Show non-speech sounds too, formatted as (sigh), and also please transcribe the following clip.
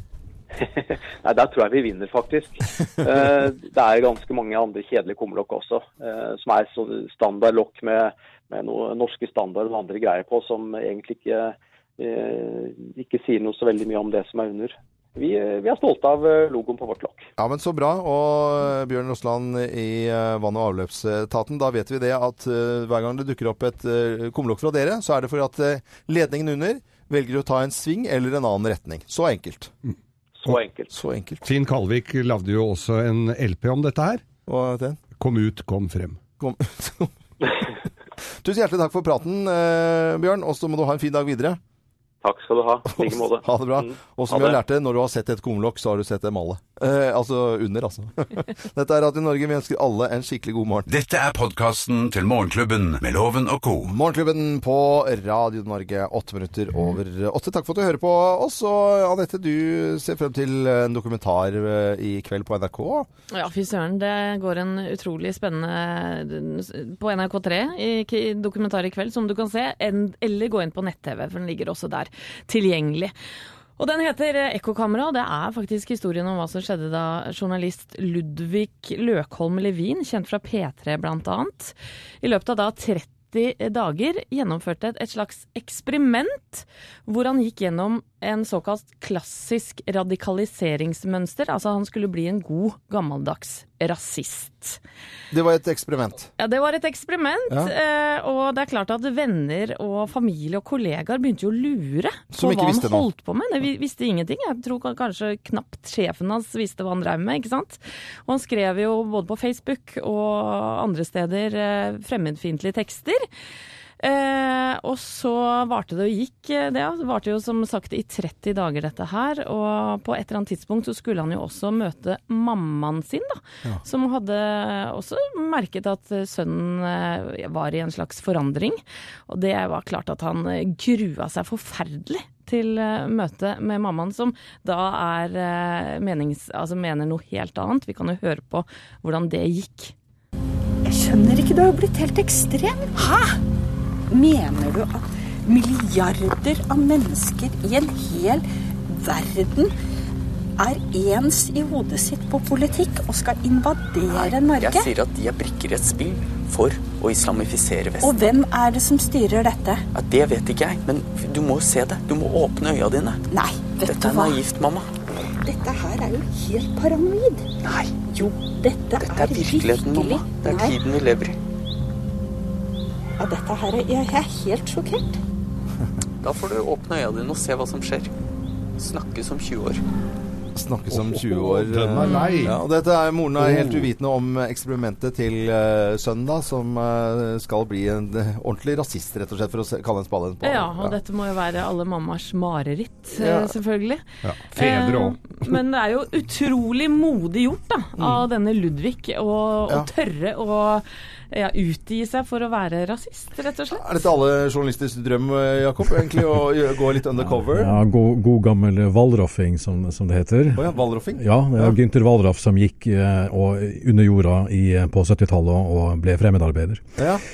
Nei, der tror jeg vi vinner, (laughs) faktisk. Eh, det er ganske mange andre kjedelige kumlokk også, eh, som er sånn standardlokk med, med noe norske standard og andre greier på, som egentlig ikke, eh, ikke sier noe så veldig mye om det som er under. Vi, eh, vi er stolte av eh, logoen på vårt lokk. Ja, men så bra. Og eh, Bjørn Rosland i eh, vann- og avløpsetaten, da vet vi det at eh, hver gang det dukker opp et eh, kumlokk fra dere, så er det fordi at eh, ledningen under velger å ta en sving eller en annen retning. Så enkelt. Så enkelt. Så enkelt. Finn Kalvik lagde jo også en LP om dette her. Og den? Kom ut, kom frem. Kom. (laughs) Tusen hjertelig takk for praten, eh, Bjørn. Og så må du ha en fin dag videre. Takk skal du ha. I (laughs) like måte. Ha det bra. Mm. Ha Og som vi har det. lært det, når du har sett et kumlokk, så har du sett det malet. Eh, altså under, altså. (laughs) Dette er Radio Norge. Vi ønsker alle en skikkelig god morgen. Dette er podkasten til Morgenklubben med Loven og co. Morgenklubben på Radio Norge, åtte minutter over åtte. Takk for at du hører på oss. Og Anette, du ser frem til en dokumentar eh, i kveld på NRK. Ja, fy søren. Det går en utrolig spennende på NRK3 i k- dokumentar i kveld, som du kan se. en- Eller gå inn på nett-TV, for den ligger også der tilgjengelig. Og den heter eh, Ekkokamera, og det er faktisk historien om hva som skjedde da journalist Ludvig Løkholm Levin, kjent fra P3 blant annet, i løpet av da 30 dager gjennomførte et, et slags eksperiment hvor han gikk gjennom en såkalt klassisk radikaliseringsmønster. Altså han skulle bli en god, gammeldags rasist. Det var et eksperiment. Ja, det var et eksperiment, Ja. eh, og det er klart at venner og familie og kollegaer begynte jo å lure Som på ikke hva han visste noe. holdt på med. De vi- visste ingenting. Jeg tror ka- kanskje knapt sjefen hans visste hva han drev med, ikke sant. Og han skrev jo både på Facebook og andre steder eh, fremmedfiendtlige tekster. Eh, og så varte det og gikk eh, det. ja. Det varte jo som sagt i 30 dager dette her. Og på et eller annet tidspunkt så skulle han jo også møte mammaen sin, da. Som hadde også merket at eh, sønnen eh, var i en slags forandring. Og det var klart at han eh, grua seg forferdelig til eh, møte med mammaen, som da er eh, menings... Altså mener noe helt annet. Vi kan jo høre på hvordan det gikk. Jeg skjønner ikke, du har jo blitt helt ekstrem. Hæ? Mener du at milliarder av mennesker i en hel verden er ens i hodet sitt på politikk og skal invadere Jeg Norge? sier at de er brikker i et spill for å islamifisere Og Vesten. hvem er det som styrer dette? Ja, det vet ikke jeg, men du må jo se det. Du må åpne øya dine. Nei, vet Dette du er hva? naivt, mamma. Dette her er jo helt paranoid. Nei. Jo, dette, Det er virkeligheten, mamma. Det er Nei. tiden vi lever i. Ja, dette her er, jeg er helt (laughs) sjokkert. Da får du åpne øya dine og se hva som skjer. Snakke som 20 år. Snakke som 20 år. den er lei. Ja, og dette er Moren er helt Oh. uvitende om eksperimentet til eh, sønnen, da, som eh, skal bli en eh, ordentlig rasist, rett og slett, for å se- kalle en spade en spade. Ja, og dette må jo være alle mammaers mareritt, eh, Ja. selvfølgelig. Ja, fedre også. Eh, Men det er jo utrolig modig gjort da, av denne Ludvig å å Ja. tørre å ja, utgi seg for å være rasist, rett og slett. Er dette alle journalisters drøm, eh, Jakob, egentlig, å gjø- gå litt undercover? Ja, god, god gammel Valroffing, som, som det heter. Å ja, Valroffing? Ja, det er Ja. Gynter Valroff som gikk eh, og, under jorda i, eh, på 70-tallet og ble fremmedarbeider. Ja.